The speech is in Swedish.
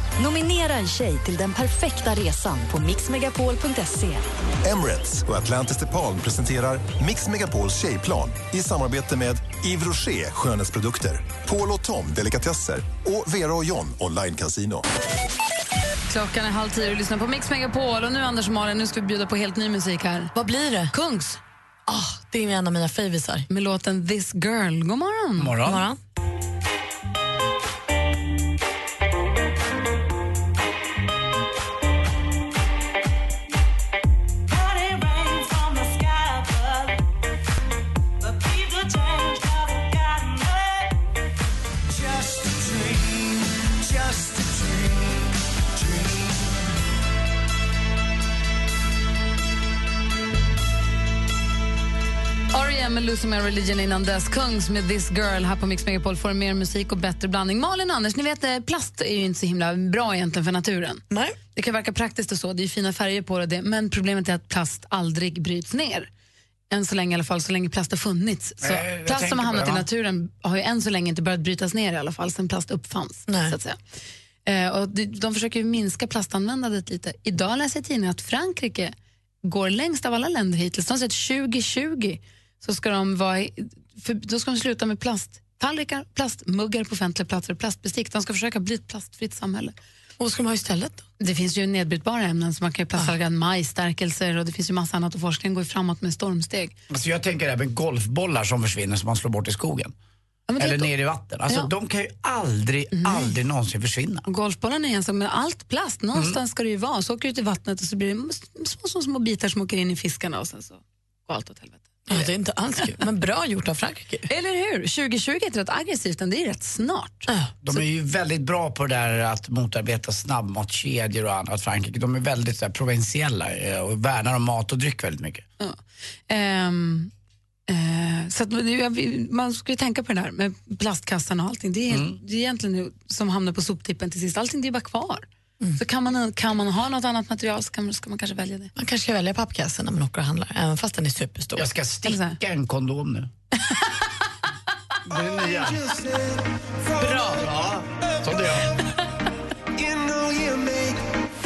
Nominera en tjej till den perfekta resan på mixmegapol.se. Emirates och Atlantis DePaul presenterar Mix Megapols tjejplan i samarbete med Yves Rocher skönhetsprodukter, Paul och Tom delikatesser och Vera och John online casino. Klockan är halv tio och du lyssnar på Mix Megapol. Och nu Anders och Malin, nu ska vi bjuda på helt ny musik här. Vad blir det? Kungs. Ah, det är en av mina favvisar. Med låten This Girl. God morgon. Morgon. morgon. Just a dream, just a dream, dream. R.E.M. E med Losing My Religion innan dess. Kungs med This Girl här på Mix Megapol får mer musik och bättre blandning. Malin och Anders, ni vet eh, plast är ju inte så himla bra egentligen för naturen. Nej. Det kan verka praktiskt och så, det är ju fina färger på det, och det, men problemet är att plast aldrig bryts ner. Än så länge i alla fall, så länge plast har funnits. Så Nej, jag plast tänker som har på hamnat det, i va? naturen har ju än så länge inte börjat brytas ner i alla fall, sen plast uppfanns. Så att säga. Eh, och de, de försöker ju minska plastanvändandet lite. Idag läser jag i tidningen att Frankrike går längst av alla länder hittills. De säger att 2020 så ska de, vara, i- för, då ska de sluta med plasttallrikar, plastmuggar på offentliga platser och plastbestick. De ska försöka bli ett plastfritt samhälle. Och vad ska man ha istället då? Ah. Det finns ju nedbrytbara ämnen som man kan ju plastallrikar, majsstärkelser och det finns ju massa annat och forskningen går ju framåt med stormsteg. Alltså jag tänker även golfbollar som försvinner som man slår bort i skogen. Ja, men det är Eller då- ner i vatten. Alltså Ja. de kan ju aldrig, aldrig någonsin försvinna. Och golfbollarna är en sak, men allt plast, någonstans ska det ju vara. Så åker det ut i vattnet och så blir det små, små, små, små bitar som åker in i fiskarna och sen så går allt åt helvete. Ja, det är inte alls kul, men bra gjort av Frankrike. Eller hur? 2020 är inte rätt aggressivt, men det är rätt snart. De är ju väldigt bra på det där att motarbeta snabbmatskedjor och annat Frankrike. De är väldigt så här, provinsiella eh, och värnar om mat och dryck väldigt mycket. Ehm, eh, så att, man- jag vill- man ska ju tänka på det där med plastkassan och allting. Det är, Mm. det är egentligen det som hamnar på soptippen till sist. Allting det är bara kvar. Mm. Så kan man, kan man ha något annat material så kan man, ska man kanske välja det. Man kanske ska välja pappkassen när man åker och handlar, även fast den är superstor. Jag ska sticka en kondom nu. Det är nya. Bra! Sånt är jag.